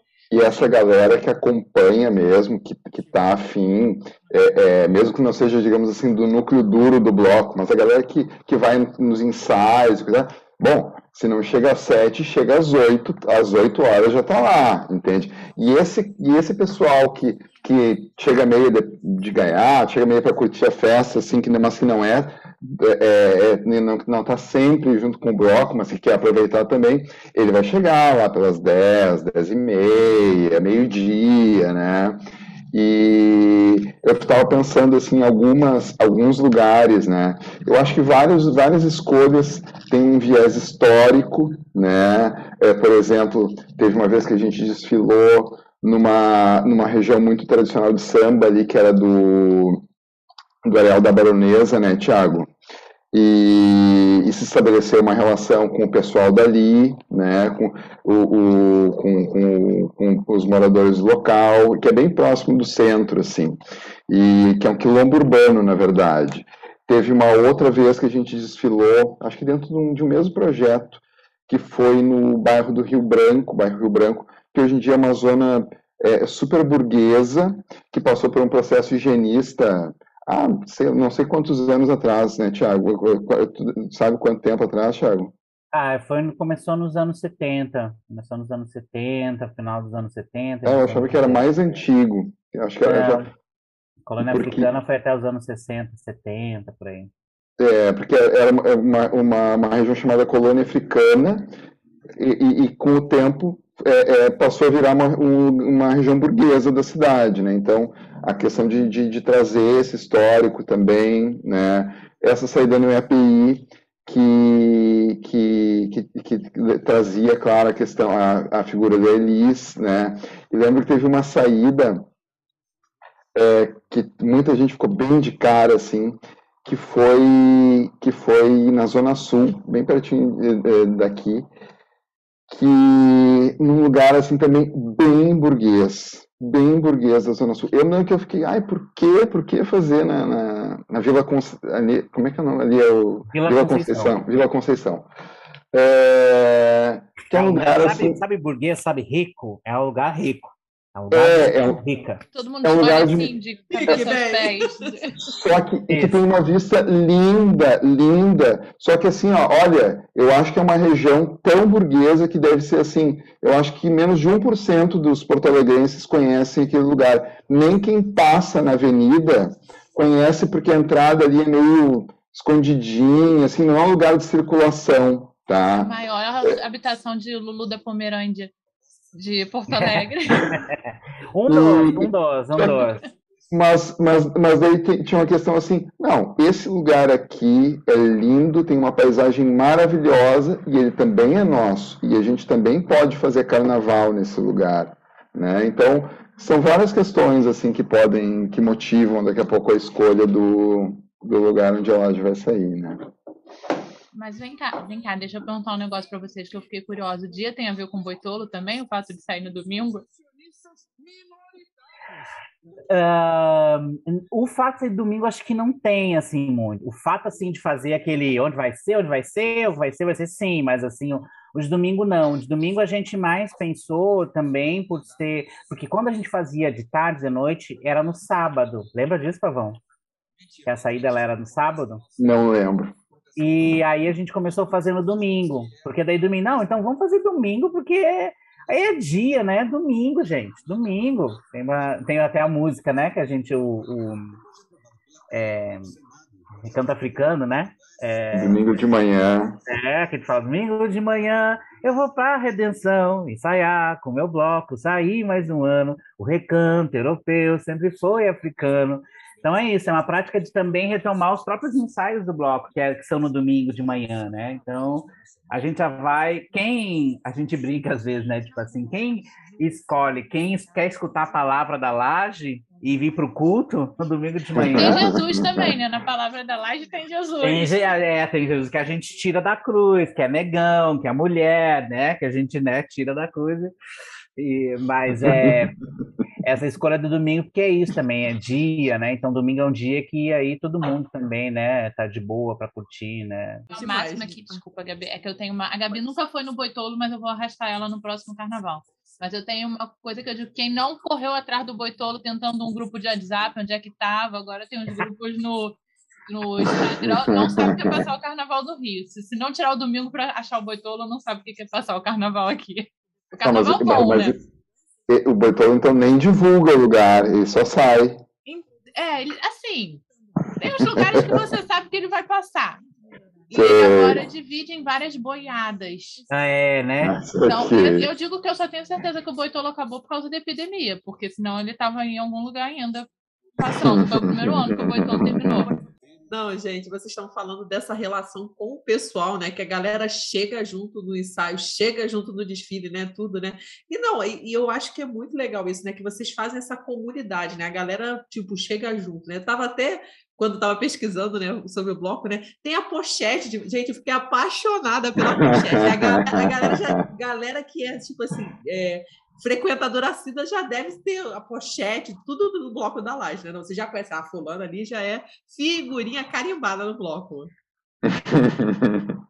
E essa galera que acompanha mesmo, que, que tá afim, é, é, mesmo que não seja, digamos assim, do núcleo duro do bloco, mas a galera que, que vai nos ensaios, bom, se não chega às sete, chega às oito, às oito horas já tá lá, entende? E esse, e esse pessoal que, que chega meio de, de ganhar, chega meio para curtir a festa, assim, que, mas que não é, é, é, não está sempre junto com o bloco, mas que quer aproveitar também, ele vai chegar lá pelas 10, 10 e meia, meio-dia, né? E eu estava pensando assim, em algumas, alguns lugares, né? Eu acho que vários, várias escolhas têm um viés histórico, né? É, por exemplo, teve uma vez que a gente desfilou numa, numa região muito tradicional de samba ali, que era do do Areal da Baronesa, né, Tiago? E, e, se estabeleceu uma relação com o pessoal dali, né, com, o, o com, com, com, os moradores do local, que é bem próximo do centro, assim, e que é um quilombo urbano, na verdade. Teve uma outra vez que a gente desfilou, acho que dentro de um, de um mesmo projeto, que foi no bairro do Rio Branco, bairro Rio Branco, que hoje em dia é uma zona é, super burguesa, que passou por um processo higienista ah, sei, não sei quantos anos atrás, né, Tiago? Sabe quanto tempo atrás, Tiago? Ah, foi, começou nos anos 70. Começou nos anos 70, final dos anos 70. É, eu achava que era mais antigo. Eu acho que era é, já... A colônia porque... africana foi até os anos 60, 70, por aí. É, porque era uma, uma, uma região chamada colônia africana e, e, e com o tempo é, é, passou a virar uma, uma região burguesa da cidade, né? Então, a questão de, de, de, trazer esse histórico também, né? Essa saída no EPI que, que, que, que, trazia, claro, a questão, a, a figura da Elis, né? E lembro que teve uma saída é, que muita gente ficou bem de cara, assim, que foi, que foi na Zona Sul, bem pertinho daqui, que num lugar assim também bem burguês, bem burguês da Zona Sul. Eu não que eu fiquei, ai, por quê? Por que fazer na, na, na Vila Conceição? Como é que é o nome? Ali é o Vila, Vila Conceição. Conceição. Vila Conceição. É, que é um lugar sabe, assim... sabe burguês, sabe rico? É um lugar rico. É, é, um, rica. Todo mundo é um lugar assim, de, de pés. Só que, que, tem uma vista linda, linda. Só que assim, ó, olha, eu acho que é uma região tão burguesa que deve ser assim. Eu acho que menos de 1% dos porto-alegrenses conhecem aquele lugar. Nem quem passa na avenida conhece, porque a entrada ali é meio escondidinha, assim, não é um lugar de circulação. Tá? A maior habitação de Lulu da Pomerândia de Porto Alegre. um dos, um dos, um dos. Mas, mas, mas daí tinha uma questão assim, não, esse lugar aqui é lindo, tem uma paisagem maravilhosa e ele também é nosso. E a gente também pode fazer carnaval nesse lugar, né? Então, são várias questões assim que podem, que motivam daqui a pouco a escolha do, do lugar onde a loja vai sair, né? Mas vem cá, vem cá, deixa eu perguntar um negócio para vocês que eu fiquei curioso. O dia tem a ver com boitolo também, o fato de sair no domingo? Uh, o fato de domingo acho que não tem assim muito. O fato assim de fazer aquele onde vai ser, onde vai ser, onde vai ser, vai ser sim, mas assim, os de domingo não. De domingo a gente mais pensou também por ser, porque quando a gente fazia de tarde e noite era no sábado. Lembra disso, Pavão? Que a saída ela era no sábado? Não lembro. E aí a gente começou no domingo, porque daí domingo, não, então vamos fazer domingo, porque aí é dia, né? Domingo, gente, domingo. Tem, uma, tem até a música, né? Que a gente, o, o é, canto africano, né? É, domingo de manhã. É, que a gente fala, domingo de manhã eu vou para a Redenção ensaiar com meu bloco, sair mais um ano. O recanto europeu sempre foi africano. Então é isso, é uma prática de também retomar os próprios ensaios do bloco, que, é, que são no domingo de manhã, né? Então a gente já vai. Quem. A gente brinca às vezes, né? Tipo assim, quem escolhe, quem quer escutar a palavra da laje e vir para o culto no domingo de manhã. Tem Jesus também, né? Na palavra da laje tem Jesus. Tem, é, tem Jesus que a gente tira da cruz, que é negão, que é mulher, né? Que a gente né, tira da cruz E, mas é essa escolha do domingo, porque é isso também, é dia, né? Então domingo é um dia que aí todo mundo também, né, tá de boa para curtir, né? A máxima aqui, desculpa, Gabi, é que eu tenho uma. A Gabi nunca foi no Boitolo, mas eu vou arrastar ela no próximo carnaval. Mas eu tenho uma coisa que eu digo: quem não correu atrás do Boitolo tentando um grupo de WhatsApp, onde é que estava, agora tem uns grupos no, no Instagram, não sabe o que é passar o carnaval do Rio. Se, se não tirar o domingo para achar o Boitolo, não sabe o que é passar o carnaval aqui. O carnaval ah, mas, bom, mas, né? O Boitolo, então, nem divulga o lugar, ele só sai. É, assim, tem os lugares que você sabe que ele vai passar. E ele agora divide em várias boiadas. Ah, é, né? Então, eu, eu digo que eu só tenho certeza que o Boitolo acabou por causa da epidemia, porque senão ele estava em algum lugar ainda passando. Foi o primeiro ano que o Boitolo terminou. Não, gente, vocês estão falando dessa relação com o pessoal, né? Que a galera chega junto no ensaio, chega junto no desfile, né? Tudo, né? E não, e, e eu acho que é muito legal isso, né? Que vocês fazem essa comunidade, né? A galera, tipo, chega junto, né? Tava até quando estava pesquisando né, sobre o bloco, né? Tem a pochete, de... gente, eu fiquei apaixonada pela pochete. A galera, a galera, já, galera que é, tipo assim, é, frequentadora assídua já deve ter a pochete, tudo no bloco da laje, né? Você já conhece a fulana ali, já é figurinha carimbada no bloco.